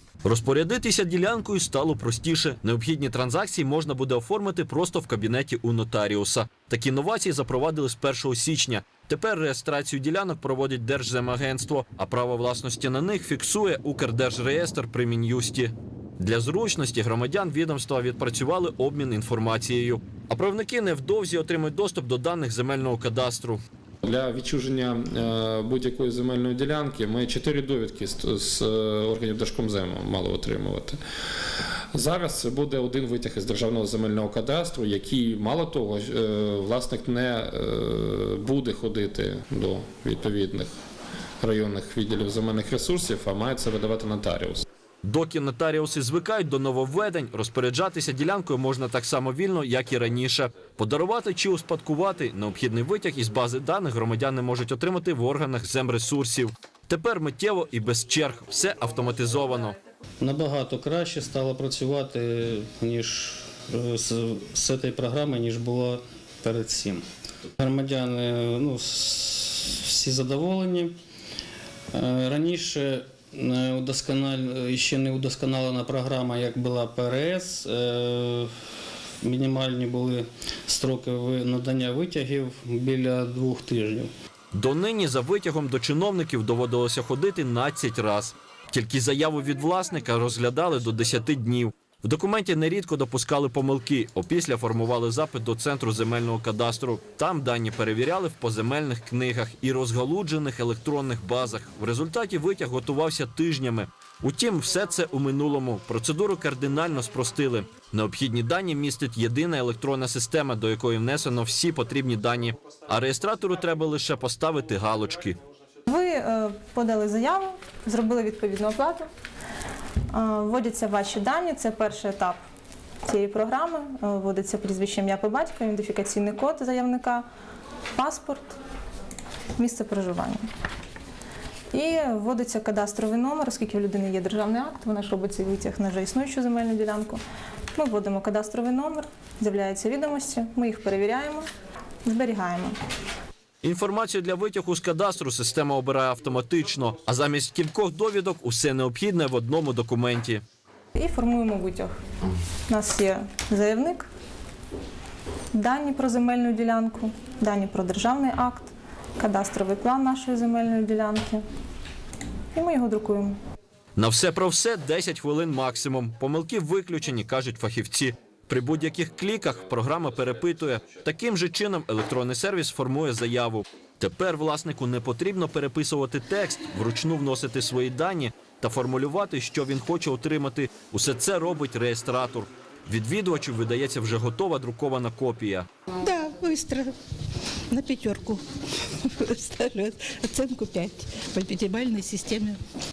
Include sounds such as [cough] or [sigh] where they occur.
Розпорядитися ділянкою стало простіше. Необхідні транзакції можна буде оформити просто в кабінеті у нотаріуса. Такі новації запровадили з 1 січня. Тепер реєстрацію ділянок проводить Держземагентство, а право власності на них фіксує Укрдержреєстр при Мін'юсті. Для зручності громадян відомства відпрацювали обмін інформацією. А правники невдовзі отримають доступ до даних земельного кадастру. Для відчуження е, будь-якої земельної ділянки ми чотири довідки з, е, органів Держкомзему мали отримувати. Зараз це буде один витяг із державного земельного кадастру, який, мало того, е, власник не буде ходити до відповідних районних відділів земельних ресурсів, а має це видавати нотаріус. Доки нотаріуси звикають до нововведень, розпоряджатися ділянкою можна так само вільно, як і раніше. Подарувати чи успадкувати необхідний витяг із бази даних громадяни можуть отримати в органах земресурсів. Тепер миттєво і без черг все автоматизовано. Набагато краще стало працювати ніж е, з, з цієї програми, ніж було перед цим. Громадяни ну, всі задоволені. Е, Раніше удоскональ... ще не удосконалена програма, як була ПРС. Е, Мінімальні були строки надання витягів біля двох тижнів. Донині за витягом до чиновників доводилося ходити 12 раз. Тільки заяву від власника розглядали до 10 днів. В документі нерідко допускали помилки, опісля формували запит до центру земельного кадастру. Там дані перевіряли в поземельних книгах і розгалуджених електронних базах. В результаті витяг готувався тижнями. Утім, все це у минулому. Процедуру кардинально спростили. Необхідні дані містить єдина електронна система, до якої внесено всі потрібні дані. А реєстратору треба лише поставити галочки. Ви е, подали заяву, зробили відповідну оплату, вводяться ваші дані. Це перший етап цієї програми. Е, Вводиться прізвище ім'я по батькові, ідентифікаційний код заявника, паспорт, місце проживання. І вводиться кадастровий номер, оскільки в людини є державний акт, вона ж робить цей витяг на вже існуючу земельну ділянку. Ми вводимо кадастровий номер, з'являються відомості, ми їх перевіряємо, зберігаємо. Інформацію для витягу з кадастру система обирає автоматично, а замість кількох довідок усе необхідне в одному документі. і формуємо витяг. У нас є заявник, дані про земельну ділянку, дані про державний акт, кадастровий план нашої земельної ділянки. І ми його друкуємо. На все про все 10 хвилин максимум. Помилки виключені, кажуть фахівці. При будь-яких кліках програма перепитує. Таким же чином електронний сервіс формує заяву. Тепер власнику не потрібно переписувати текст, вручну вносити свої дані та формулювати, що він хоче отримати. Усе це робить реєстратор. Відвідувачу видається вже готова друкована копія. Да, быстро. На пятерку. [laughs] Ставлю оценку 5 по пятибалльной системе.